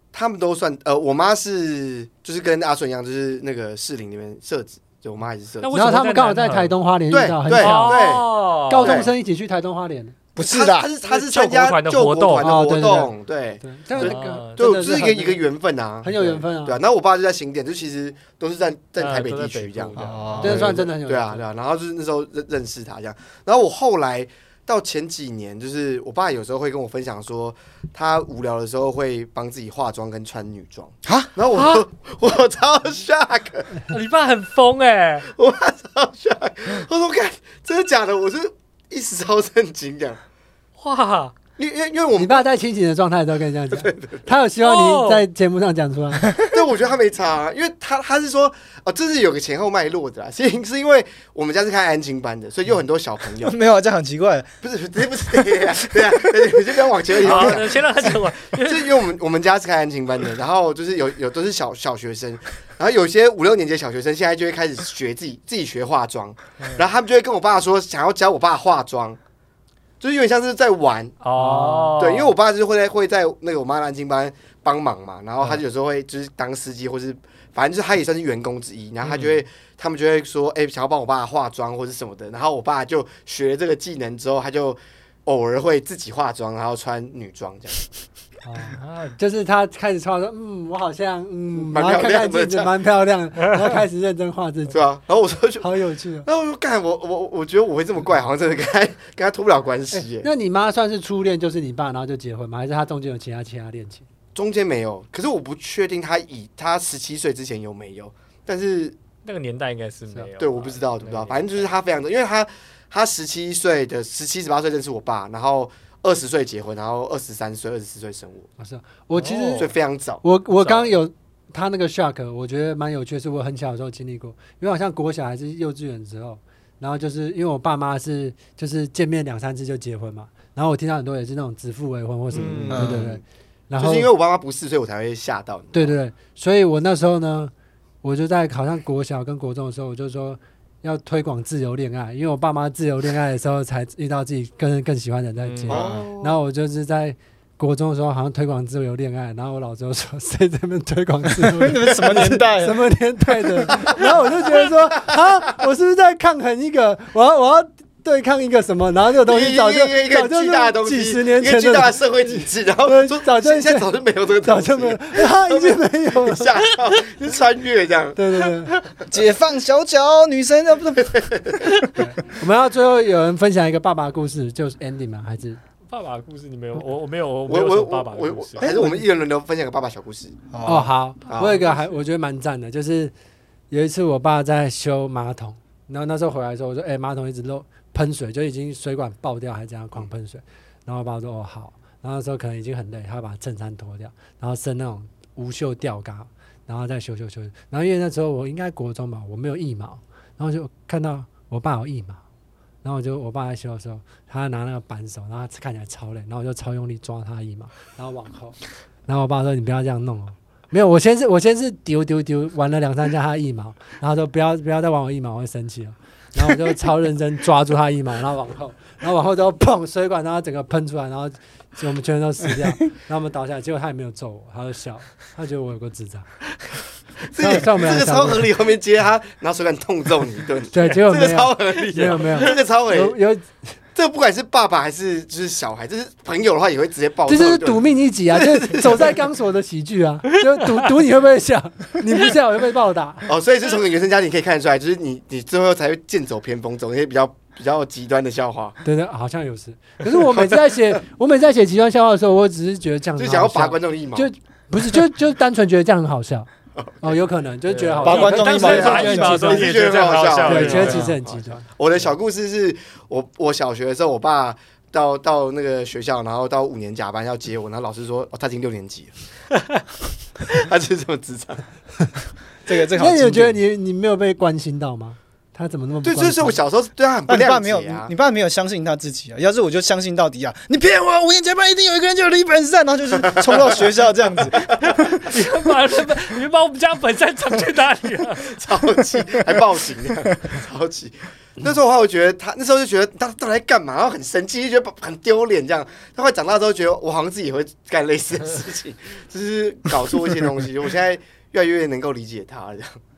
他们都算呃，我妈是就是跟阿顺一样，就是那个士林那边社子，就我妈也是社子那，为什然么后他们刚好在台东花莲遇到，很对巧，哦高中生一起去台东花莲。不是的他，是他是参加啊救国团的救国活动团的活哦动，对，对，但那个啊真就的就是一很个一个缘分啊，很有缘分啊对啊，然后我爸就在新店，就其实都是在在啊台北都在地北区部这样，这样哦这对算真的很有对啊，缘分对啊。然后就是那时候认认识他这样，然后我后来到前几年，就是我爸有时候会跟我分享说，他无聊的时候会帮自己化妆跟穿女装啊，然后我、 我超 shock，哦你爸很疯哎，我爸超 shock，我说看真的假的，我是一时超震惊这样，哇，因为因为因为我你们爸在清醒的状态都跟你这样讲，他有希望你在节目上讲出来。对我觉得他没差、啊，因为他他是说哦，这是有个前后脉络的啦，是因是因为我们家是开安亲班的，所以有很多小朋 友 ，没有啊，这样很奇怪。不是不是不是，对呀、对呀、你先不要往前哦移。好，先让他讲完， 就是因为我们我们家是开安亲班的，然后就是有有都是小小学生，然后有些五六年级的小学生现在就会开始学自己自己学化妆，然后他们就会跟我爸说想要教我爸化妆，就是有点像是在玩， 哦，对，因为我爸就是会在会在那个我妈的安亲班帮忙嘛，然后他就有时候会就是当司机或是反正就是他也算是员工之一，然后他就会、他们就会说哎、想要帮我爸化妆或是什么的，然后我爸就学了这个技能之后，他就偶尔会自己化妆，然后穿女装这样。啊就是他开始创说，嗯，我好像，嗯，然蛮后看漂亮看的镜子这样蛮漂 亮的，然后开始认真画自己，对啊，然后我说就，好有趣哦。然后我说干，我我我觉得我会这么怪，好像真的跟他跟他脱不了关系耶。哎那你妈算是初恋，就是你爸，然后就结婚吗？还是他中间有其他其他恋情？中间没有，可是我不确定他以他十七岁之前有没有，但是那个年代应该是没有吧，对我不知道，我不知道，啊那个年代反正就是他非常的，因为他他十七岁的十七十八岁认识我爸，然后二十岁结婚，然后二十三岁二十四岁生我，我说，我其实、哦所以非常早。我我刚刚有他那个 shock，我觉得蛮有趣的，是我很小的时候经历过，因为好像国小还是幼稚园的时候，然后就是因为我爸妈是就是见面两三次就结婚嘛，然后我听到很多也是那种指腹为婚或什么的，嗯对对对嗯，然就后是因为我爸妈不是，所以我才会吓到你。对对对，所以我那时候呢，我就在好像国小跟国中的时候，我就说要推广自由恋爱，因为我爸妈自由恋爱的时候才遇到自己更更喜欢的人在结婚，哦，然后我就是在。国中的时候好像推广自由恋爱，然后我老周说谁在那边推广自由 恋爱？你们什么年啊代什？么年代的？然后我就觉得说，啊，我是不是在抗衡一个，我要我要对抗一个什么？然后这个东一西个早就一个一早个就巨大的东是西，几十年一个前巨大的的，社会体制，然后对说早就现在早就没有这个早东西就没有， 了，他已经没有了。吓到就穿越这样。对对对， 解放小脚，女生要不我们要最后有人分享一个爸爸的故事，就是 ending 吗？还是爸爸的故事你没有，我我没有，我没我有什我么我爸爸的我故我事，还是我们一人轮流分享个爸爸小故 事。 哦，好，好我有一个还我觉得蛮赞的，就是有一次我爸在修马桶，然后那时候回来的时候，我说：“哎、马桶一直漏喷水，就已经水管爆掉，还这样狂喷水。”然后我爸说：“哦，好。”然后那时候可能已经很累，他会把衬衫脱掉，然后剩那种无袖吊嘎，然后再修修修。然后因为那时候我应该国中吧，我没有腋毛，然后就看到我爸有腋毛，然后我就我爸在修的时候，他拿那个扳手，然后他看起来超累，然后我就超用力抓他的腋毛，然后往后，然后我爸说：“你不要这样弄哦。”没有，我先是我先是丢丢丢，玩了两三下他的腋毛，然后说不要不要再玩我腋毛，我会生气了。哦然后我就超认真抓住他的腋毛，然后往后，然后往后之后砰，水管然后整个喷出来，然后我们全人都死掉，然后我们倒下来，结果他也没有揍我，他就笑，他觉得我有个智障。这那个像我们俩这个想超的合理，后面接他拿手感痛揍你一顿， 对，结这果个没超有，合理没有啊，没有，这个超合有理。有，这个不管是爸爸还是就是小孩，这是朋友的话也会直接暴这揍一就是顿。赌命一级啊， 就是走在钢索的喜剧啊，就赌赌你会不会笑，你不笑我就被暴打。哦，所以是从你原生家庭可以看得出来，就是你你最后才会剑走偏锋，走一些比较比较极端的笑话，对对，好像有时。可是我每次在写，我每次在写极端笑话的时候，我只是觉得这样就很是嗯好想要笑拔观众的一毛。就不是就就单纯觉得这样很好笑。哦，有可哎能就是觉得好拔笑观众一毛当时拔一毛的时候也觉得这样好笑，啊对 对，觉得对其对实很极端。我的小故事是我我小学的时候，我爸到到那个学校，然后到五年甲班要接我，然后老师说哦，他已经六年级了， 他就是这么职场。这个这个好那经典。你有觉得你你没有被关心到吗？他怎么那么不对，关这心是我小时候对他很不那你爸谅没有解，啊你。爸没有相信他自己啊！要是我就相信到底啊！你骗我，五年前班一定有一个人就有李本善，然后就是冲到学校这样子，你们把你们把我们家本山藏去哪里 了？超级还报警的，超级。那时候的话，我觉得他那时候就觉得他到底在干嘛，然后很生气，就觉得很丢脸这样。他后来长大之后，觉得我好像自己也会干类似的事情， 就是搞错一些东西。我现在越来越能够理解他了。